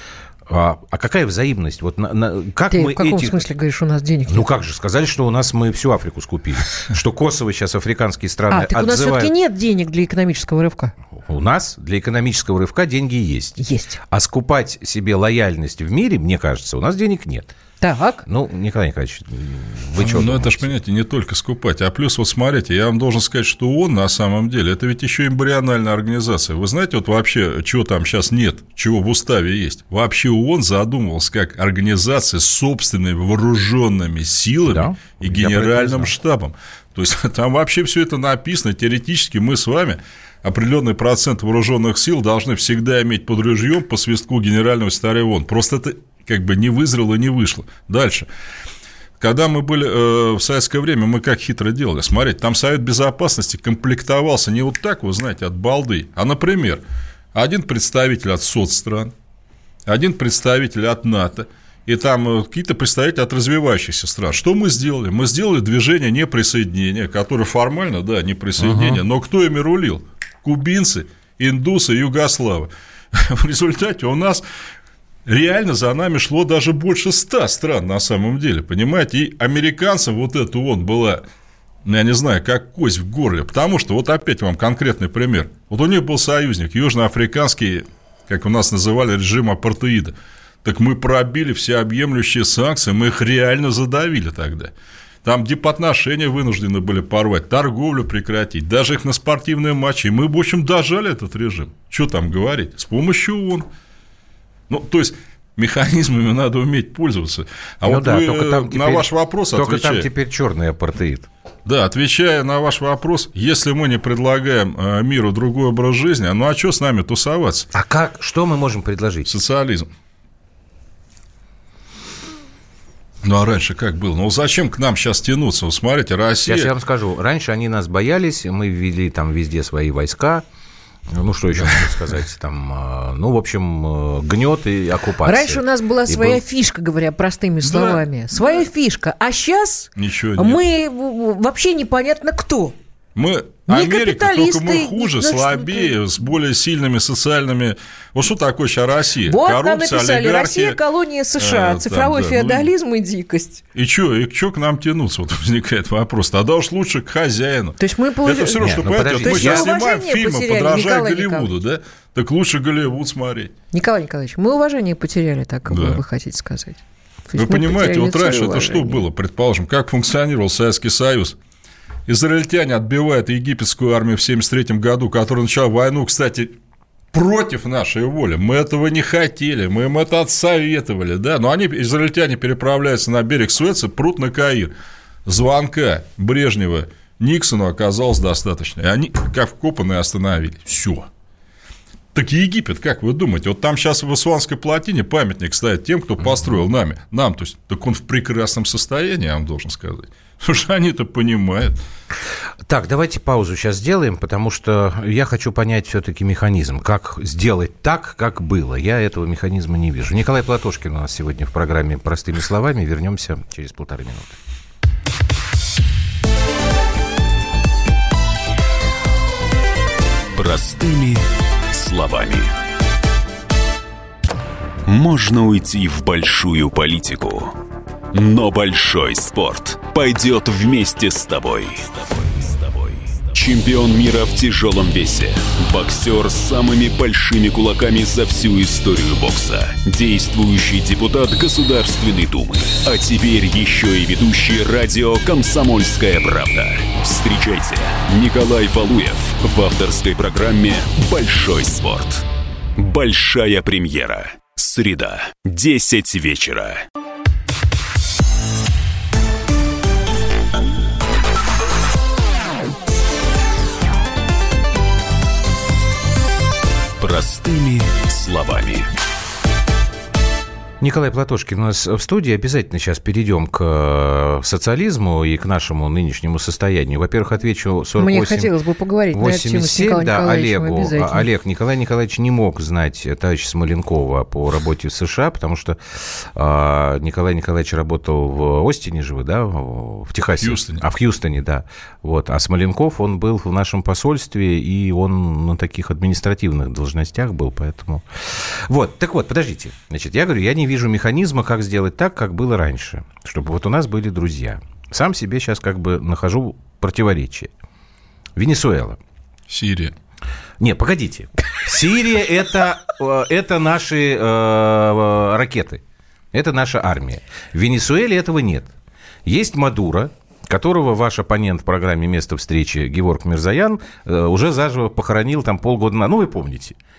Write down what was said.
А, а какая взаимность? Вот на- на- как Ты мы в каком эти... смысле говоришь, у нас денег Ну нет? как же, сказали, что у нас мы всю Африку скупили. Что Косово сейчас африканские страны А, так у нас все-таки нет денег для экономического рывка. У нас для экономического рывка деньги есть. Есть. А скупать себе лояльность в мире, мне кажется, у нас денег нет. Так. Ну, Николай Николаевич, вы что Ну, это ж, понимаете, не только скупать. А плюс, вот смотрите, я вам должен сказать, что он на самом деле, это ведь еще эмбриональная организация. Вы знаете, вот вообще, чего там сейчас нет, чего в уставе есть? Вообще ООН задумывался как организация с собственными вооруженными силами Да, и генеральным штабом. То есть там вообще все это написано. Теоретически мы с вами определенный процент вооруженных сил должны всегда иметь под ружьем по свистку генерального секретаря ООН. Просто это как бы не вызрело, не вышло. Дальше. Когда мы были э, в советское время, мы как хитро делали. Смотрите, там Совет Безопасности комплектовался не вот так, вы знаете, от балды, а, например, один представитель от соцстран, один представитель от НАТО, и там э, какие-то представители от развивающихся стран. Что мы сделали? Мы сделали движение неприсоединения, которое формально, да, неприсоединение, но кто ими рулил? Кубинцы, индусы, югославы. В результате у нас реально за нами шло даже больше ста стран на самом деле, понимаете? И американцам вот это он была, ну, я не знаю, как кость в горле, потому что вот опять вам конкретный пример. Вот у них был союзник, южноафриканский, как у нас называли, режим апартеида. Так мы пробили всеобъемлющие санкции, мы их реально задавили тогда. Там дипотношения вынуждены были порвать, торговлю прекратить, даже их на спортивные матчи. И мы, в общем, дожали этот режим. Что там говорить? С помощью ООН. Ну, то есть, механизмами надо уметь пользоваться. А Ну вот да, вы только там на теперь- ваш вопрос Только отвечая, там теперь черный апартеид. да, отвечая на ваш вопрос, если мы не предлагаем э, миру другой образ жизни, ну а что с нами тусоваться? А как, что мы можем предложить? Социализм. Ну а раньше как было? Ну зачем к нам сейчас тянуться? Вот смотрите, Россия... Сейчас я вам скажу. Раньше они нас боялись, мы ввели там везде свои войска. Ну, что еще можно сказать? Там, а, ну, в общем, э, гнет и оккупация. Раньше у нас была И своя был- фишка, говоря простыми словами. Своя фишка. А сейчас Ничего нет. мы вообще непонятно кто. Мы Не Америка, только мы капиталисты, хуже, значит, слабее, с более сильными социальными... Вот что такое сейчас Россия? Вот нам Коррупция, написали, олигархия. Россия колония США, э, там, цифровой да, ну, феодализм и дикость. И что, и что к нам тянуться? Вот возникает вопрос. Тогда уж лучше к хозяину. То есть мы Это получили... все равно, что, ну, понимаете, мы сейчас снимаем фильмы, подражая Николай Голливуду, да? Так лучше Голливуд смотреть. Николай Николаевич, мы уважение потеряли, так Да. вы, хотите сказать. То Вы понимаете, вот раньше это что было, предположим, как функционировал Советский Союз? Израильтяне отбивают египетскую армию в 1973 году, которая начала войну, кстати, против нашей воли. Мы этого не хотели, мы им это отсоветовали, да, но они, израильтяне, переправляются на берег Суэца, прут на Каир. Звонка Брежнева Никсону оказалось достаточно. И они, как вкопанные, остановились. Все. Так Египет, как вы думаете, вот там сейчас в Исуанской плотине памятник стоит тем, кто построил нами, нам, то есть, так он в прекрасном состоянии, я вам должен сказать. Что они-то понимают. Так, давайте паузу сейчас сделаем, потому что я хочу понять все-таки механизм. Как сделать так, как было. Я этого механизма не вижу. Николай Платошкин у нас сегодня в программе «Простыми словами». Вернемся через полторы минуты. Простыми словами. Можно уйти в большую политику, но большой спорт пойдет вместе с тобой. Чемпион мира в тяжелом весе. Боксер с самыми большими кулаками за всю историю бокса. Действующий депутат Государственной Думы. А теперь еще и ведущий радио «Комсомольская правда». Встречайте, Николай Валуев в авторской программе «Большой спорт». Большая премьера. Среда, 10 вечера. Простыми словами. Николай Платошкин у нас в студии. Обязательно сейчас перейдем к э, социализму и к нашему нынешнему состоянию. Во-первых, отвечу 48... Мне хотелось бы поговорить 87, на эту тему с Николаем да, Олегу. Олег Николай Николаевич не мог знать товарища Смоленкова по работе в США, потому что э, Николай Николаевич работал в Остине же вы, да, в Техасе. В Хьюстоне. А в Хьюстоне, да. Вот. А Смоленков, он был в нашем посольстве, и он на таких административных должностях был, поэтому... Вот, так вот, подождите. Значит, я говорю, я не вижу механизма, как сделать так, как было раньше, чтобы вот у нас были друзья. Сам себе сейчас как бы нахожу противоречие. Венесуэла. Сирия. Не, погодите. Сирия это, э, это наши э, ракеты. Это наша армия. В Венесуэле этого нет. Есть Мадуро, которого ваш оппонент в программе «Место встречи» Георг Мирзаян э, уже заживо похоронил там полгода на... Ну, вы помните.